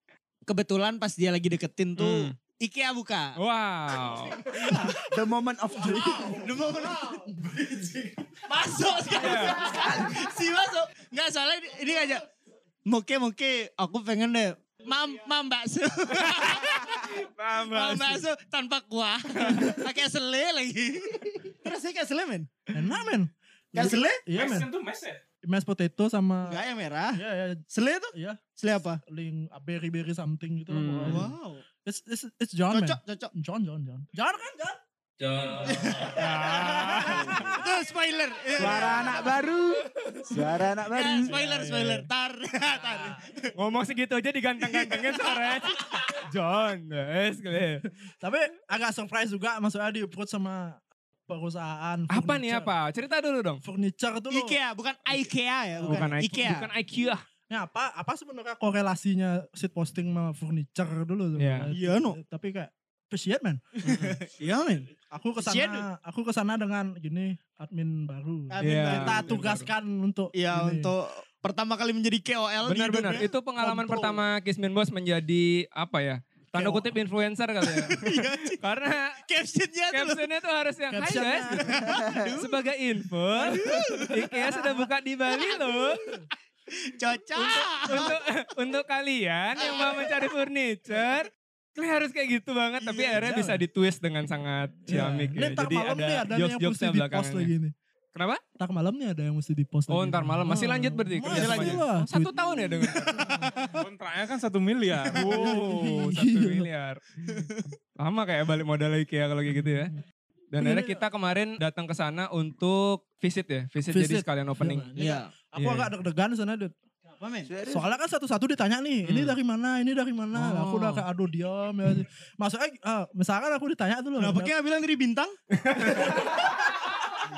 Kebetulan pas dia lagi deketin Hmm. tuh IKEA buka. Wow. The moment of truth. The moment masuk sekali. si masuk. Nggak soalnya ini- ini aja. Moke moke aku pengen deh. Mam, mam bakso. mam bakso tanpa kuah. Pakai sele lagi. Terus saya kayak sele men. Enak men. Kayak sele? Iya Mes men. kan tuh mes ya. Mashed potato sama Enggak yang merah. Iya, iya, Sele tuh? iya. Sele apa? Ling berry berry something gitu. Hmm. lah pokoknya. Wow. It's, it's, it's John Cocok, cocok. man. John, John, John. John kan John. Itu spoiler. Iya. Suara anak baru. Suara anak Ya, baru. spoiler, spoiler. Tar, tar. Ngomong segitu aja diganteng-gantengin suaranya. John, gitu. es kali. Tapi agak surprise juga maksudnya di approach sama perusahaan. Apa nih furniture. apa? Cerita dulu dong. Furniture tuh loh. Ikea, bukan IKEA ya. Bukan, Bukan IQ, IKEA. bukan IQ ah. Nah, apa apa sebenarnya korelasinya seat posting sama furniture dulu sebenarnya. Iya, no. Tapi kayak appreciate man. Iya, men. Aku Appreciate, kesana aku kesana dengan gini admin baru. Admin Iya. Kita baru. tugaskan untuk Iya, ini. untuk pertama kali menjadi KOL di Benar-benar. hidupnya. Itu pengalaman Kontrol. pertama Kismin Bos menjadi apa ya? Tanda Kayak- kutip influencer kali ya. Iya, Ci. Karena captionnya tuh loh. captionnya tuh harus yang Hai Captionnya. guys Sebagai info IKEA sudah buka di Bali loh cocok. Untuk untuk kalian yang mau mencari furniture Kalian harus kayak gitu banget Tapi akhirnya bisa ditwist dengan sangat Iya. ciamik Ini ya. ntar Jadi malam ada nih ada nih yang mesti jokes-jokesnya di post lagi belakangannya nih. Kenapa? Ntar malam nih ada yang mesti di post Oh lagi. ntar malam Masih Ah. lanjut berarti kerja Masih semuanya? lah. Oh, Satu tahun ya dengan Kontraknya kan satu miliar. Wow Satu Iya. miliar Lama kayak balik modal IKEA kalau kayak gitu ya dan akhirnya Iya. kita kemarin datang ke sana untuk visit ya, visit, jadi Visit. sekalian opening. Iya. Aku Iya. agak deg-degan sana, Dut. Apa, men? Soalnya kan satu-satu ditanya nih, ini Hmm. dari mana, ini dari mana. Lah, Aku Oh. udah kayak aduh diam ya. Maksudnya eh, misalkan aku ditanya tuh loh. Kenapa kayak bilang dari bintang?